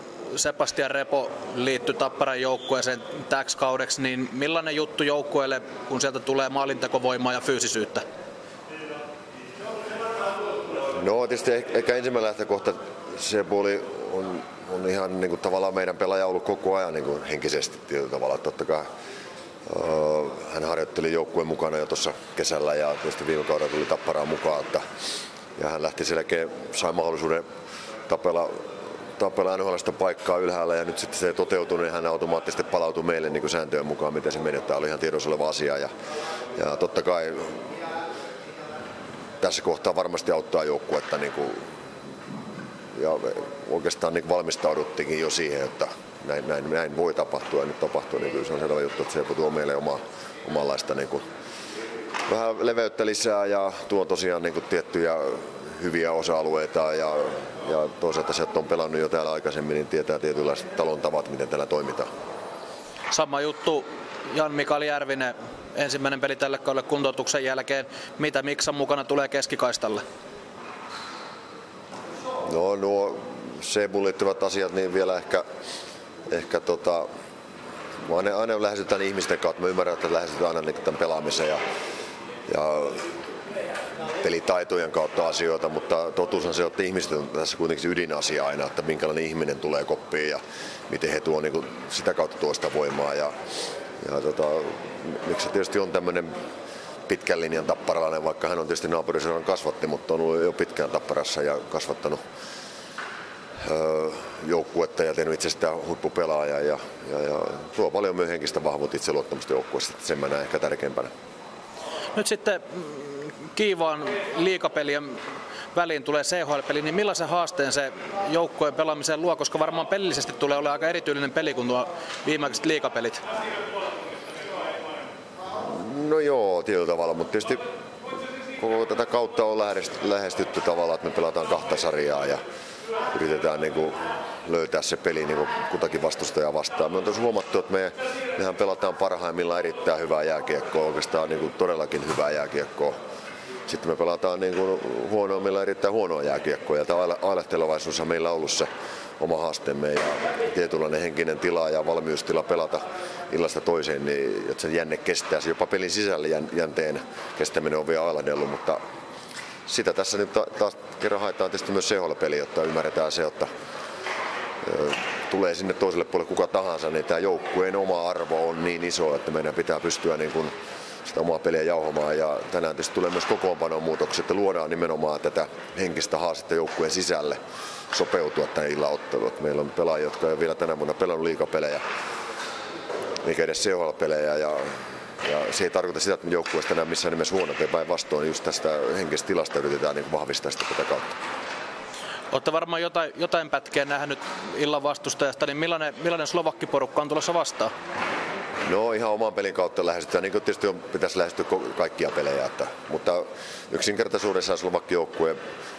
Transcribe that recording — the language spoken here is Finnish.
Sebastian Repo liittyi Tapparan joukkueeseen täksi kaudeksi, niin millainen juttu joukkueelle, kun sieltä tulee maalintekovoimaa ja fyysisyyttä? No tietysti ehkä ensimmäinen lähtökohta se puoli on, on ihan niin kuin, tavallaan meidän pelaaja ollut koko ajan niin kuin, henkisesti tietyllä tavalla. Totta kai hän harjoitteli joukkueen mukana jo tuossa kesällä ja tietysti viime kaudella tuli Tapparaan mukaan. Että, ja hän lähti sen jälkeen, sai mahdollisuuden tapella tapella NHLista paikkaa ylhäällä ja nyt sitten se toteutunut, niin hän automaattisesti palautui meille niin kuin sääntöjen mukaan, miten se meni. Tämä oli ihan tiedossa oleva asia ja, ja totta kai tässä kohtaa varmasti auttaa joukkuetta niin kuin, ja oikeastaan niin valmistauduttikin jo siihen, että näin, näin, näin voi tapahtua ja nyt tapahtuu, niin se on selvä juttu, että se tuo meille oma, omanlaista niin kuin, vähän leveyttä lisää ja tuo tosiaan niin kuin, tiettyjä hyviä osa-alueita ja, ja toisaalta se, että on pelannut jo täällä aikaisemmin, niin tietää tietynlaiset talon tavat, miten täällä toimitaan. Sama juttu Jan Mikael Järvinen, ensimmäinen peli tälle kaudelle kuntoutuksen jälkeen. Mitä Miksan mukana tulee keskikaistalle? No nuo Sebun liittyvät asiat, niin vielä ehkä, ehkä tota, aina, aina lähestytään ihmisten kautta. Mä ymmärrän, että lähestytään aina niin tämän pelaamisen ja, ja pelitaitojen kautta asioita, mutta totuus on se, että ihmiset on tässä kuitenkin ydinasia aina, että minkälainen ihminen tulee koppiin ja miten he tuo niin sitä kautta tuosta voimaa. Ja, ja tota, miksi se tietysti on tämmöinen pitkän linjan tapparalainen, vaikka hän on tietysti naapuriseudun kasvatti, mutta on ollut jo pitkään tapparassa ja kasvattanut joukkuetta ja tehnyt itsestään huippupelaaja ja, ja, ja tuo paljon myös henkistä vahvuutta itseluottamusta joukkueesta, sen mä näen ehkä tärkeimpänä. Nyt sitten kiivaan liikapelien väliin tulee CHL-peli, niin millaisen haasteen se joukkueen pelaamiseen luo, koska varmaan pelillisesti tulee olemaan aika erityinen peli kuin tuo viimeiset liikapelit? No joo, tietyllä tavalla, mutta tietysti koko tätä kautta on lähestytty tavallaan, että me pelataan kahta sarjaa ja yritetään niin kuin löytää se peli niin kuin kutakin vastustajaa vastaan. Me on tosi huomattu, että me, mehän pelataan parhaimmillaan erittäin hyvää jääkiekkoa, oikeastaan niin kuin todellakin hyvää jääkiekkoa. Sitten me pelataan niin kuin huonoimmilla erittäin huonoa jääkiekkoa ja tämä ailehtelevaisuus on meillä ollut se oma haasteemme ja tietynlainen henkinen tila ja valmiustila pelata illasta toiseen, niin että se jänne kestää. Se jopa pelin sisällä jänteen kestäminen on vielä ailahdellut, mutta sitä tässä nyt taas kerran haetaan tietysti myös CHL-peli, jotta ymmärretään se, että tulee sinne toiselle puolelle kuka tahansa, niin tämä joukkueen oma arvo on niin iso, että meidän pitää pystyä niin kuin sitä omaa peliä jauhamaan. Ja tänään tietysti tulee myös kokoonpanon muutokset, että luodaan nimenomaan tätä henkistä haastetta joukkueen sisälle sopeutua tänne illanotteluun. Meillä on pelaajia, jotka ei vielä tänä vuonna pelannut liikapelejä, eikä edes CHL-pelejä. Ja, ja se ei tarkoita sitä, että me joukkueesta enää missään nimessä huonompi päinvastoin. Just tästä henkisestä tilasta yritetään niin vahvistaa sitä tätä kautta. Olette varmaan jotain, jotain pätkiä nähnyt illan vastustajasta, niin millainen, millainen slovakkiporukka on tulossa vastaan? No ihan oman pelin kautta lähestytään, niin kuin tietysti on, pitäisi lähestyä kaikkia pelejä, että, mutta yksinkertaisuudessaan Slovakki joukkue